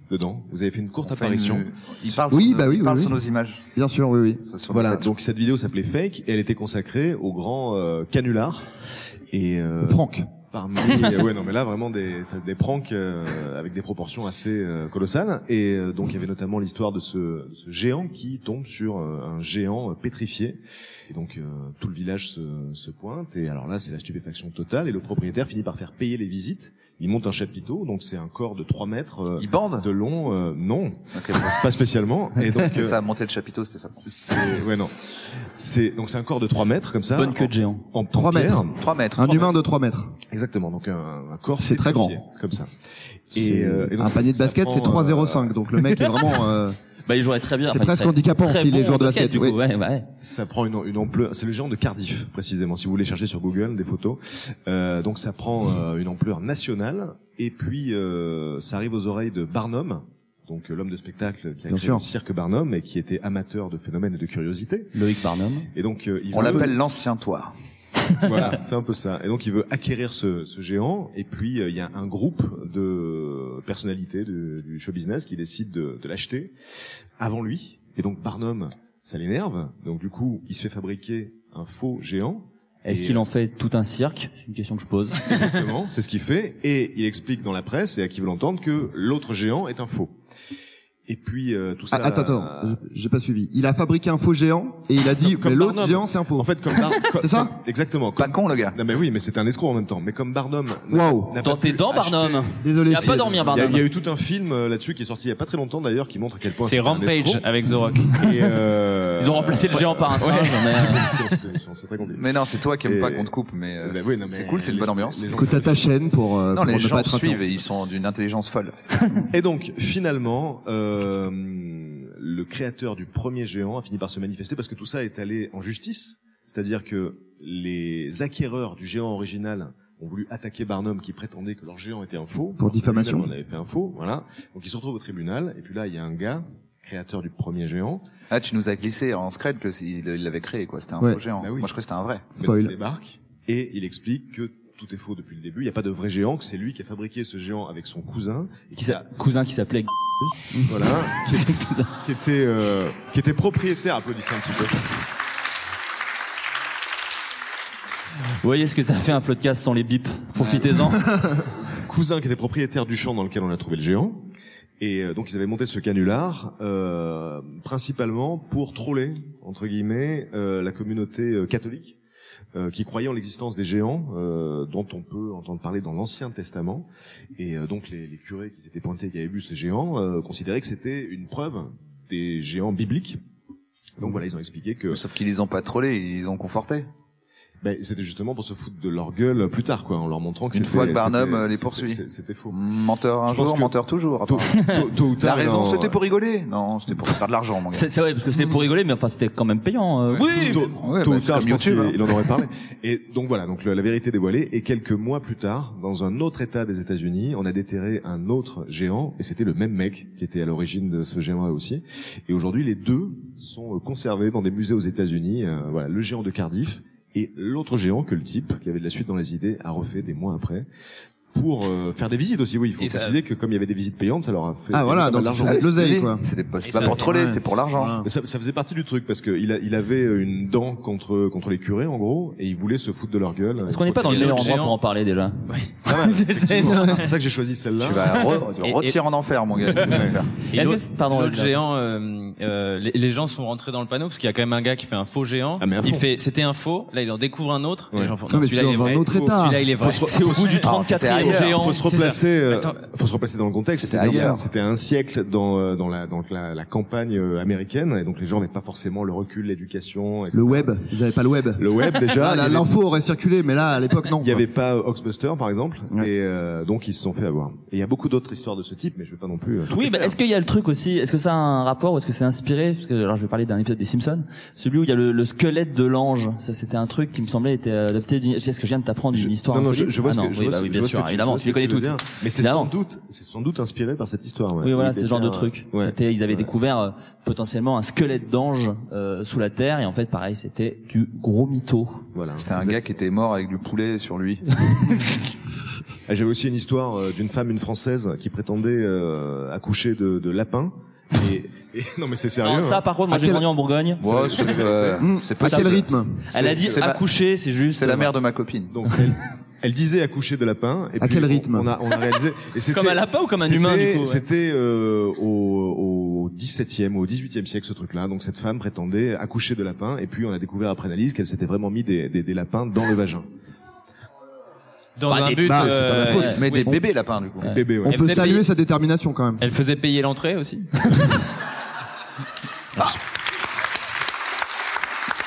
Dedans. Vous avez fait une courte Enfin, apparition. une- Il parle, Oui, sur, nos- bah oui, il parle oui, sur oui. nos images. Bien sûr, oui, oui. sur nos Voilà. têtes. Donc cette vidéo s'appelait Fake et elle était consacrée au grand euh, canular. Et euh, Franck. Parmi, ouais, non, mais là vraiment des, des pranks euh, avec des proportions assez euh, colossales. Et euh, donc il y avait notamment l'histoire de ce, de ce géant qui tombe sur euh, un géant euh, pétrifié. Et donc euh, tout le village se, se pointe. Et alors là, c'est la stupéfaction totale. Et le propriétaire finit par faire payer les visites. Il monte un chapiteau, donc c'est un corps de 3 mètres euh, Il bande de long. euh, non, Ok, bon, pas spécialement. Et donc C'était euh, ça, monter le chapiteau, c'était ça. c'est ouais non. C'est donc c'est un corps de 3 mètres comme ça. Bonne queue de géant. En, en 3 pierre. mètres. 3 mètres. Un humain de 3 mètres. Exactement, donc un, un corps. C'est très pétrifié, Comme ça. C'est- euh, et donc un ça- panier de ça basket, prend, c'est 3,05. Donc le mec est vraiment. euh, Bah, il jouerait très bien. C'est il presque serait handicapant très s'il est bon joueur de au basket, du oui. coup. Ouais, ouais. Ça prend une, une ampleur. C'est le géant de Cardiff précisément. Si vous voulez chercher sur Google des photos, Euh, donc ça prend euh, une ampleur nationale. Et puis euh, ça arrive aux oreilles de Barnum, donc euh, l'homme de spectacle qui a créé Bien sûr. le cirque Barnum et qui était amateur de phénomènes et de curiosités. Loïc Barnum. Et donc euh, il On veut- l'appelle l'ancien toit. Voilà, c'est un peu ça. Et donc il veut acquérir ce, ce géant. Et puis euh, il y a un groupe de personnalités de- du show business qui décide de, de l'acheter avant lui. Et donc Barnum, ça l'énerve. Donc du coup, il se fait fabriquer un faux géant. Est-ce Et- qu'il en fait tout un cirque C'est une question que je pose. Exactement, c'est ce qu'il fait. Et il explique dans la presse et à qui veut l'entendre que l'autre géant est un faux. Et puis euh, tout ça. ah, attends, attends. j'ai- J'ai pas suivi. Il a fabriqué un faux géant et il a dit Comme- comme mais l'autre Barnum. géant c'est un faux. En fait, comme Bar- C'est ça comme- Exactement. Pas Comme... con, le gars. Non mais oui, mais c'est un escroc en même temps. Mais comme Barnum. n'a- Waouh. n'a pas Dans tes pu dents, acheter- Barnum. Désolé. Il a pas Sid. Il dormi, y a- il y, a Barnum. eu tout un film euh, là-dessus qui est sorti il y a pas très longtemps d'ailleurs qui montre à quel point C'est c'était un Rampage escroc. avec The Rock. Et, euh, Ils ont remplacé le géant par un singe. mais, euh, C'était- C'est très compliqué. Mais non, c'est toi qui Et- aimes pas qu'on te coupe, mais euh, Bah oui, non, mais c'est cool, c'est une les- bonne ambiance. les gens- Écoute à ta chaîne pour, euh, Non, pour les ne pas gens être suivent atteint. et ils sont d'une intelligence folle. Et donc finalement, euh, le créateur du premier géant a fini par se manifester parce que tout ça est allé en justice, c'est-à-dire que les acquéreurs du géant original ont voulu attaquer Barnum qui prétendait que leur géant était un faux. Pour Alors que diffamation. lui-même en avait fait un faux, voilà. Donc ils se retrouvent au tribunal et puis là il y a un gars créateur du premier géant Ah, tu nous as glissé en scred que c'est- il il l'avait créé, quoi. C'était un Ouais. faux géant. Bah oui. Moi, je crois que c'était un vrai. Mais Spoil. donc, il débarque et il explique que tout est faux depuis le début. Il n'y a pas de vrai géant, que c'est lui qui a fabriqué ce géant avec son cousin, et qui qui, a- s'a- cousin qui s'appelait. voilà, qui, qui était euh, qui était propriétaire. Applaudissez un petit peu. Vous voyez ce que ça fait un floodcast sans les bips. Profitez-en. Cousin qui était propriétaire du champ dans lequel on a trouvé le géant. Et euh, donc ils avaient monté ce canular euh, principalement pour troller entre guillemets euh, la communauté euh, catholique euh, qui croyait en l'existence des géants euh, dont on peut entendre parler dans l'Ancien Testament et euh, donc les, les curés qui s'étaient pointés qui avaient vu ces géants euh, considéraient que c'était une preuve des géants bibliques. Donc voilà, ils ont expliqué que Sauf qu'ils les ont pas trollés, ils les ont confortés. Ben, c'était justement pour se foutre de leur gueule plus tard, quoi, en leur montrant que Une c'était- fois que Barnum c'était- euh, les c'était- poursuit. c'est- C'était faux. Menteur un Je pense jour, que menteur toujours. tôt- apparemment. tôt ou La tard, euh, raison, non, c'était ouais. pour rigoler. Non, c'était pour se faire de l'argent, mon gars. C'est c'est vrai, parce que c'était pour rigoler, mais enfin, c'était quand même payant. euh. Oui, tôt, Ouais, tôt bah, ou c'est tard, comme je pense YouTube, qu'il- hein. il en aurait parlé. Et donc voilà, donc le- la vérité dévoilée. Et quelques mois plus tard, dans un autre État des États-Unis, on a déterré un autre géant, et c'était le même mec qui était à l'origine de ce géant-là aussi. Et aujourd'hui, les deux sont euh, conservés dans des musées aux États-Unis. Euh, voilà, le géant de Cardiff et l'autre géant que le type qui avait de la suite dans les idées a refait des mois après pour euh, faire des visites aussi. Oui, il faut Et ça- préciser que comme il y avait des visites payantes, ça leur a fait Ah, voilà, pas mal donc d'argent. ça fait de l'oseille, quoi. C'était pas, c'était Et pas ça- pour troller, ouais. c'était pour l'argent. Mais Ça, ça faisait partie du truc parce que il, a- il avait euh, une dent contre contre les curés en gros et il voulait se foutre de leur gueule. Est-ce qu'on n'est pas dans le meilleur endroit pour en parler déjà Pas mal, Ah effectivement. J'ai- C'est pour ça que j'ai choisi celle-là. Tu vas re- tu Et- et- retires en enfer, mon gars. c'est ce que tu vas faire. Et Est-ce l'autre- que- pardon, l'autre Edgar. géant, euh, euh, les, les gens sont rentrés dans le panneau parce qu'il y a quand même un gars qui fait un faux géant. Ah, mais à il fond. fait, c'était un faux. Là, il en découvre un autre. et Ouais. Les gens font, Non, mais celui-là, c'est il est dans un vrai. autre état. Celui-là, il est vrai. C'est au bout du Alors, c'était 34e ailleurs. géant. faut se c'est ça. replacer, euh, Attends. faut se replacer dans le contexte. C'était C'est bien ailleurs. ça. C'était un siècle dans euh, dans la dans la, la campagne euh, américaine et donc les gens n'avaient pas forcément le recul, l'éducation, etc. Le web, ils avaient pas le web. le web déjà. Ah, il y là, avait- L'info aurait circulé, mais là, à l'époque, non. Il n'y avait pas euh, Oxbuster par exemple Ouais. et euh, donc ils se sont fait avoir. Et il y a beaucoup d'autres histoires de ce type, mais je vais pas non plus. euh, tout Oui, les mais faire. est-ce qu'il y a le truc aussi Est-ce que ça a un rapport ou est-ce que c'est inspiré Parce que alors je vais parler d'un épisode des Simpsons, celui où il y a le, le squelette de l'ange. Ça c'était un truc qui me semblait était euh, adapté. d'une- Est-ce que je viens de t'apprendre Je- une histoire non, non, je, insolite je vois Ah ce que non, je oui, vois bah ce oui, que- bien je vois sûr, ce que évidemment, vois tu ce les que connais veux toutes. dire. Mais c'est Évidemment. sans doute, c'est sans doute inspiré par cette histoire. ouais. Oui, voilà, Il c'est ce genre de déterre, truc. ouais. C'était, ils avaient Ouais. découvert euh, potentiellement un squelette d'ange euh, sous la terre, et en fait, pareil, c'était du gros mytho. Voilà. C'était un gars qui était mort avec du poulet sur lui. Ah, J'avais aussi une histoire euh, d'une femme, une française, qui prétendait euh, accoucher de, de lapins. Et, et- non, mais c'est sérieux. Alors, hein. ça, par contre, moi, À j'ai quel- grandi en Bourgogne. Ouais, c'est euh, Mmh, Hmm, c'est à quel possible. rythme Elle a dit c'est ma- accoucher, c'est juste. euh, C'est la mère de ma copine. Donc, elle, elle disait accoucher de lapins. Et À puis, quel on- rythme On a, on a réalisé. Et c'était- Comme un lapin ou comme un humain, c'était- du coup, ouais. C'était euh, au, au 17e, au 18e siècle, ce truc-là. Donc, cette femme prétendait accoucher de lapins. Et puis, on a découvert après analyse qu'elle s'était vraiment mis des, des, des lapins dans le vagin. Dans Bah, un des- but. bah, Pas c'est ma euh, faute, elle- mais des oui. bébés lapins du coup. Ouais. Bébé, ouais. On Elle peut faisait saluer payer- sa détermination quand même. Elle faisait payer l'entrée aussi.